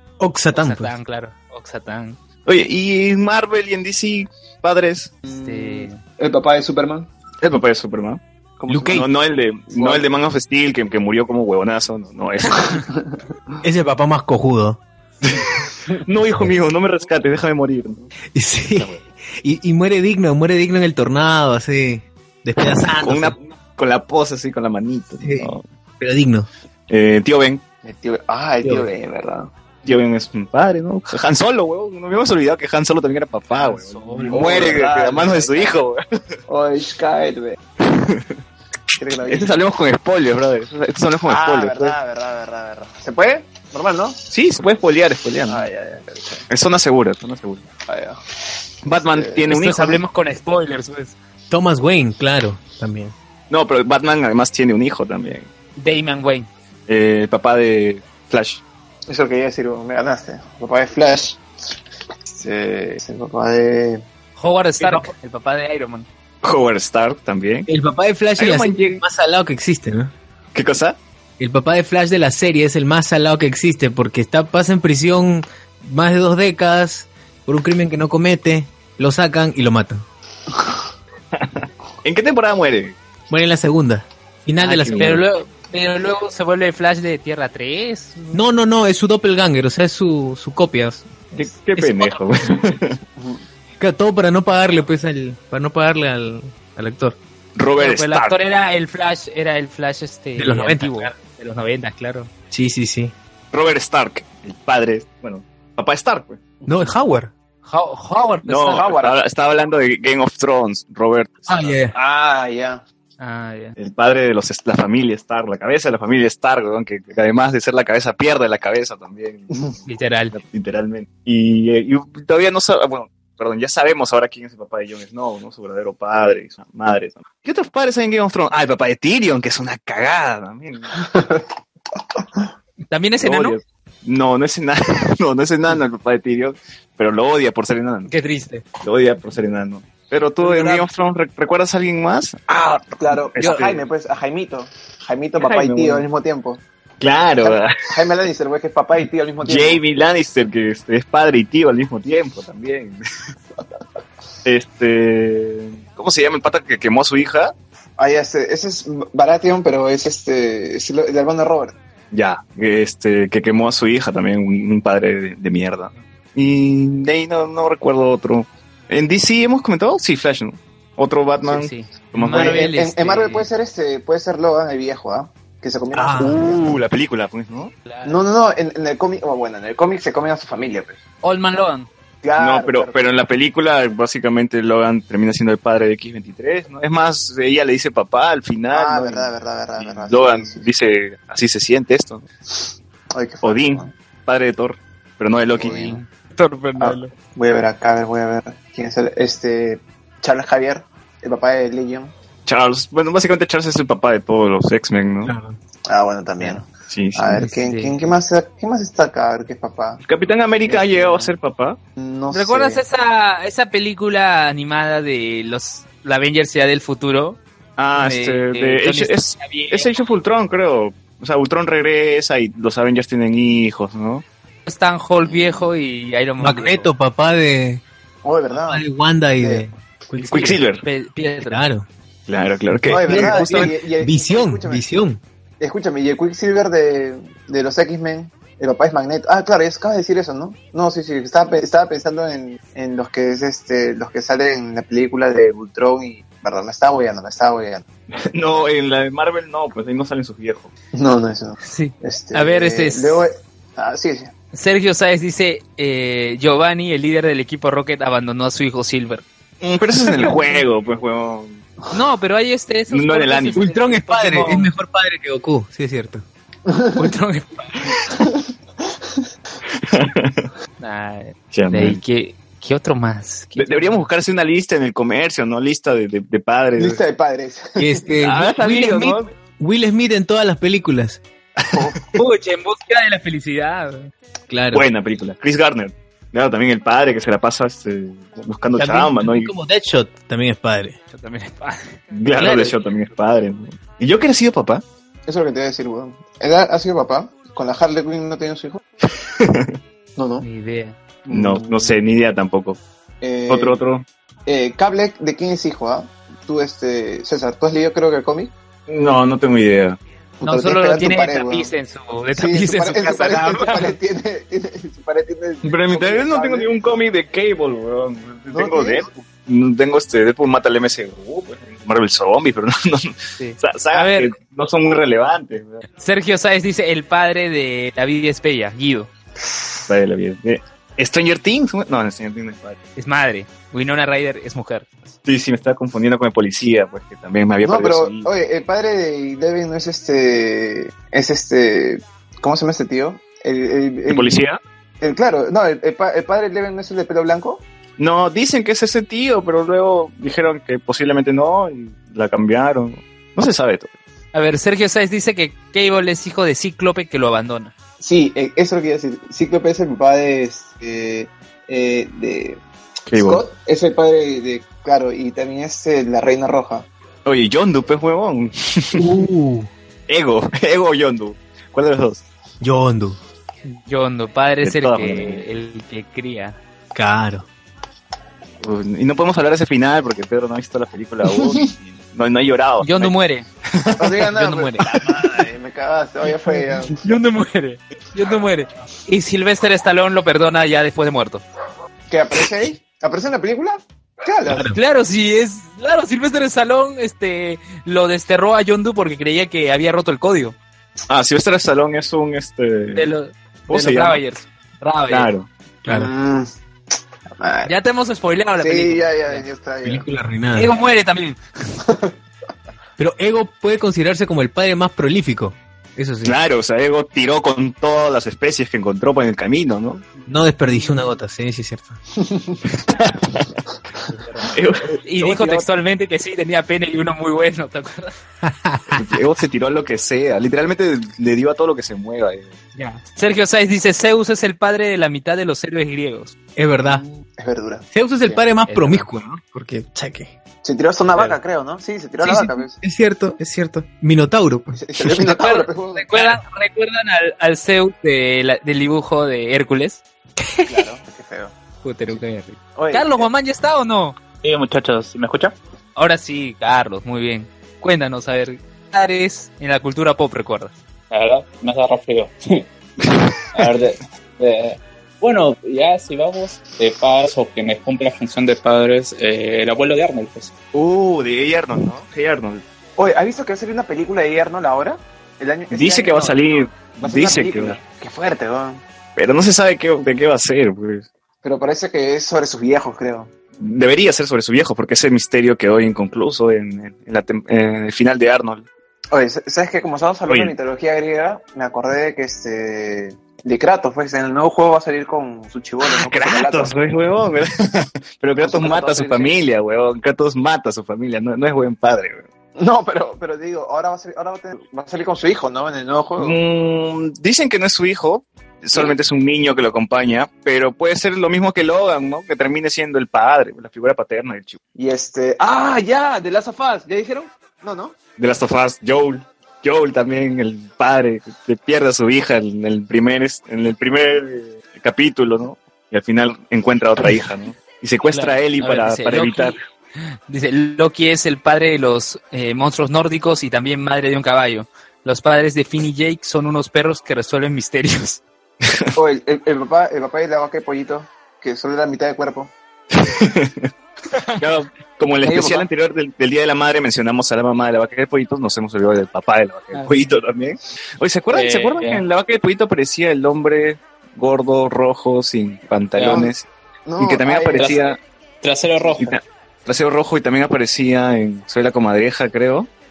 Oxatán, pues. Oxatán, claro. Oxatán. Oye, y en Marvel y en DC, padres. Este. Mm, El papá de Superman. El papá de Superman. ¿Cómo Luke se No, llama? no el de, no el de Man of Steel, que, que murió como huevonazo. No, no ese. pues. Es el papá más cojudo. no, hijo mío, no me rescates, déjame morir. ¿no? Y Sí. Y, y muere digno, muere digno en el tornado, así. Despedazando. con, una, con la pose así, con la manito. Ah, Sí. ¿no? Pero digno. Eh, tío Ben. El tío- Ah, el Tío tío B, ¿verdad? Tío Ben es un padre, ¿no? Han Solo, weón. No habíamos olvidado que Han Solo también era papá, weón. Solo. Muere de- de ¿verdad? la mano de su hijo, weón. Oye, Skype, güey. Creo que la vi. Estos hablemos Este con spoilers, brother. Estos estos hablemos con Ah, spoilers. verdad, verdad, verdad, verdad. ¿Se puede? Normal, ¿no? Sí, se puede spoilear, spoilear. ¿no? Ah, ya, ya. Es zona segura, es zona segura. Eh, Ah, ya. Batman Este, tiene un Esto hijo. es hablemos con spoilers, pues. Thomas Wayne, claro, también. No, pero Batman además tiene un hijo también. Damon Wayne. Eh, el papá de Flash. Eso es lo que quería decir, me ganaste. El papá de Flash. Este, es el papá de. Howard Stark, el papá de Iron Man. Howard Stark también. El papá de Flash es Iron la Man serie llega- más salado que existe, ¿no? ¿Qué cosa? El papá de Flash de la serie es el más salado que existe porque está, pasa en prisión más de dos décadas por un crimen que no comete, lo sacan y lo matan. ¿En qué temporada muere? Muere en la segunda, final Ah, de la qué segunda. Pero luego, pero luego se vuelve Flash de Tierra 3. No, no, no, es su doppelganger, o sea, es su, su copia. Qué, qué es pendejo, weón. Claro, todo para no pagarle, pues, al, para no pagarle al, al actor. Robert Pues el Stark. actor era el Flash, era el Flash este De los 90, antiguo, de los 90, claro. Sí, sí, sí. Robert Stark. El padre, bueno, papá Stark, pues. No, es Howard. How- Howard No, Stark. estaba, estaba hablando de Game of Thrones, Robert. Ah, ya, ya. Ah, ya. Ah, ya. El padre de los, la familia Stark, la cabeza de la familia Stark, weón, que, que además de ser la cabeza, pierde la cabeza también, Literal. literalmente. Y, eh, y todavía no sabemos, bueno, perdón, ya sabemos ahora quién es el papá de Jon Snow, ¿no? Su verdadero padre y su madre. ¿no? ¿Qué otros padres hay en Game of Thrones? Ah, el papá de Tyrion, que es una cagada también. ¿También es Lo enano? odio. No, no es enano, no, no es enano el papá de Tyrion, pero lo odia por ser enano. Qué triste. Lo odia por ser enano. Pero tú en Game of Thrones, ¿re- ¿recuerdas a alguien más? Ah, claro. Yo, Este- Jaime, pues, a Jaimito. Jaimito, ¿Qué papá Jaime, y tío weón? al mismo tiempo. Claro, ¿verdad? Jaime Lannister, güey, que es papá y tío al mismo tiempo. Jamie Lannister, que es, es padre y tío al mismo tiempo también. este. ¿Cómo se llama el pata que quemó a su hija? Ah, ya, este, ese es Baratheon, pero es este, es el, el hermano de Robert. Ya, este, que quemó a su hija también, un, un padre de, de mierda. Y de ahí no, no recuerdo otro. ¿En DC hemos comentado? Sí, Flash, ¿no? Otro Batman. Sí, sí. Tomás Marvel, Wayne. En- en, en este- Marvel puede ser este, puede ser Logan, el viejo, ¿ah? Que se comió. Ah. Uh, la película, pues, ¿no? No, no, no, en, en el cómic, oh, bueno, en el cómic se comen a su familia, pues. Old Man Logan. Claro, no, pero, Ah, claro. pero en la película, básicamente Logan termina siendo el padre de X23, ¿no? Es más, ella le dice papá al final. Ah, ¿no? verdad, verdad, verdad, Y verdad. Logan Sí, sí. dice, así se siente esto, ¿no? Ay, qué fuerte, Odín, man. padre de Thor, pero no de Loki. Odín. Ah, Voy a ver acá, a ver, voy a ver. ¿Quién es el, este, Charles Javier, el papá de Legion? Charles, bueno, básicamente Charles es el papá de todos los X-Men, ¿no? Ah, bueno, también. Sí, sí. A ver, ¿quién, Sí. quién, qué más, ¿quién más está acá? A ver, ¿qué es papá? ¿El Capitán América Este, ha llegado a ser papá? No sé. ¿Recuerdas esa, esa película animada de los la Avengers Ciudad del Futuro? Ah, De- este, de de Tony Age- es, Stark. es Age of Ultron, creo. O sea, Ultron regresa y los Avengers tienen hijos, ¿no? Stan Hall viejo y Iron Man. Magneto, papá de, Oh, de verdad. papá de Wanda y Sí. de Quicksilver. Ah, Pe- Pietro. Claro. Claro, claro. que No, Oh, de verdad. justamente- Eh, Y- y- y- Visión, escúchame, visión. Escúchame, y el Quicksilver de, de los X-Men, el papá es Magneto. Ah, claro, es- acabas de decir eso, ¿no? No, sí, sí, estaba, pe- estaba pensando en, en los que es este, los que salen en la película de Ultron y, verdad, la estaba boyando, la estaba boyando. No, en la de Marvel no, pues ahí no salen sus viejos. No, no, eso no. Sí. Este, A ver, este es- Luego, ah, sí, sí. Sergio Sáez dice, eh, Giovanni, el líder del equipo Rocket, abandonó a su hijo Silver. Eh, Mm, Pero eso es en el juego, pues, huevón. No, pero hay este... esos No en el cortes, anime. este, Ultron es padre, Pokémon. es mejor padre que Goku, sí es cierto. Ultron es padre. Nah, de ahí, ¿qué, qué otro más? ¿Qué De- deberíamos buscarse una lista en el comercio, ¿no? Lista de, de- de padres. Lista de padres. Y este, Ah, ha Will, salido, Smith, ¿no? Will Smith en todas las películas. Pucha, en búsqueda de la felicidad. Claro. Buena película. Chris Garner. Claro, también el padre que se la pasa este, buscando También- chamba, ¿no? Y también Como Deadshot también es padre. Yo también es padre. claro, claro. de hecho también es padre. ¿no? ¿Y yo que he sido papá? Eso es lo que te iba a decir, weón. ¿Él ha, ha sido papá? ¿Con la Harley Quinn no tiene su hijo? No, no. Ni idea. No, no sé, ni idea tampoco. Eh, Otro, otro. Eh, Cable, ¿de quién es hijo, ah? Tú, este, César, ¿tú has leído creo que el cómic? No, no tengo idea. No, solo lo tiene de tapiz en su, de Sí, tapiz su en pared- su en su casa. pared- nada en su más. pared tiene- tiene- su pared tiene- Pero en mi teléfono no tengo cable. ningún cómic de Cable, weón. ¿No Tengo tienes? Deadpool. No Tengo este Deadpool mata al MCU, pues, Marvel Zombies, pero no, no Sí. sa- sagas A ver. que no son muy relevantes. weón. Sergio Sáez dice, el padre de David Espella, Guido. Está de la vida. Eh, Stranger Things, weón. no, Stranger Things no es padre. Es madre. Winona Ryder es mujer. Sí, sí, me estaba confundiendo con el policía, pues que también me había No, perdido pero, su hilo. oye, el padre de Devin no es este, es este, ¿cómo se llama este tío? El, el- ¿El policía? el- claro, no, el, el pa- el padre de Devin no es el de pelo blanco. No, dicen que es ese tío, pero luego dijeron que posiblemente no y la cambiaron. No se sabe todo. A ver, Sergio Sáez dice que Cable es hijo de Cíclope que lo abandona. Sí, eh, eso es lo que iba a decir. Cíclope es el papá de, este, eh, de Scott, es el padre de, claro, y también es eh, la reina roja. Oye, Yondu, pues huevón. Uh, Ego, Ego o Yondu. ¿Cuál de los dos? Yondu, Yondo, padre es De el todas maneras. que, el que cría. claro. Uh, Y no podemos hablar de ese final porque Pedro no ha visto la película aún. y No, no ha llorado. Yondo muere. No digan nada, Yondo pues. muere. Ay, me cagaste, oye, fue eh, ya. Yondo muere. Yondo muere. Y Sylvester Stallone lo perdona ya después de muerto. ¿Qué aparece ahí? ¿Aparece en la película? ¿Qué hablas? Claro, sí, es. Claro, Sylvester Stallone este, lo desterró a Yondu porque creía que había roto el código Ah, Sylvester Stallone es un este. de, lo- de ¿Cómo los se llama? Ravagers. Ravagers. Claro. Claro. Ah, Mm. Madre. Ya te hemos spoileado la Sí, película. ya, ya, ya está. ya. Película arruinada. Ego muere también. Pero Ego puede considerarse como el padre más prolífico. Eso sí. Claro, o sea, Ego tiró con todas las especies que encontró por el camino, ¿no? No desperdició una gota, sí, sí es cierto. Eh, Y dijo textualmente que sí, tenía pene y uno muy bueno, ¿te acuerdas? Ego se tiró a lo que sea, literalmente le dio a todo lo que se mueva. eh. Sergio Sáez dice, Zeus es el padre de la mitad de los héroes griegos. Es verdad. Es verdura. Zeus es el padre más Uh, es promiscuo, ¿no? Porque, cheque. Se tiró hasta una vaca, creo, ¿no? Sí, se tiró a la Sí, sí, vaca. pues. es cierto, es cierto. Minotauro, pues. Se- se tiró el minotauro, pues, huevón. ¿Recuerdan, ¿recuerdan al, al Zeus de la- del dibujo de Hércules? Claro, qué feo. Puta, nunca me reí. Oye, Carlos Guamán ya está o no? Sí, muchachos, ¿me escuchan? Ahora sí, Carlos, muy bien. Cuéntanos, a ver, ¿qué eres en la cultura pop, recuerdas? La verdad, me has agarrado frío. A ver, de- de- bueno, ya si vamos de padres o quienes cumplen función de padres, eh, el abuelo de Arnold, pues. Uh, de Hey Arnold, ¿no? Hey Arnold. Oye, ¿has visto que va a salir una película de Arnold ahora? El año, este Dice año que va a no, salir, va a ser una dice que película. va. Qué fuerte, weón. Pero no se sabe qué, de qué va a ser, pues. Pero parece que es sobre sus viejos, creo. Debería ser sobre su viejo, porque ese misterio quedó inconcluso en, en la tem- en el final de Arnold. Oye, sa- ¿sabes que Como estamos hablando Oye. de mitología griega, me acordé de que este. De Kratos, pues en el nuevo juego va a salir con su chibolo, ¿no? Con Kratos, chocolate. pues, huevón, ¿verdad? Pero Kratos Con su mata a su papá, familia, huevón. Kratos mata a su familia, no, no es buen padre, huevón. No, pero, pero digo, ahora va a salir, ahora va a, tener- va a salir con su hijo, ¿no? En el nuevo Oh. juego. Mm, dicen que no es su hijo, solamente es un niño que lo acompaña, pero puede ser lo mismo que Logan, ¿no? Que termine siendo el padre, la figura paterna del chico. Y este. ¡Ah, ya! De Last of Us, ¿ya dijeron? No, no. De Last of Us, Joel. Joel también, el padre, que pierde a su hija en el primer, es- en el primer eh, capítulo, ¿no? Y al final encuentra a otra hija, ¿no? Y secuestra a Ellie A ver, para, dice, para Loki- evitar. Dice, Loki es el padre de los eh, monstruos nórdicos y también madre de un caballo. Los padres de Finn y Jake son unos perros que resuelven misterios. O el, el- el papá, el papá de la vaca de pollito, que solo era mitad de cuerpo. Claro, como en el Oye, especial papá. anterior del, del Día de la Madre mencionamos a la mamá de la vaca de pollito, nos hemos olvidado del papá de la vaca de Ah, pollito también. Oye, ¿se acuerdan, Eh, ¿se acuerdan eh. que en la vaca de pollito aparecía el hombre gordo, rojo, sin pantalones? No, y que también ay, aparecía Trasero rojo, y ta- trasero rojo y también aparecía en Soy la comadreja, creo.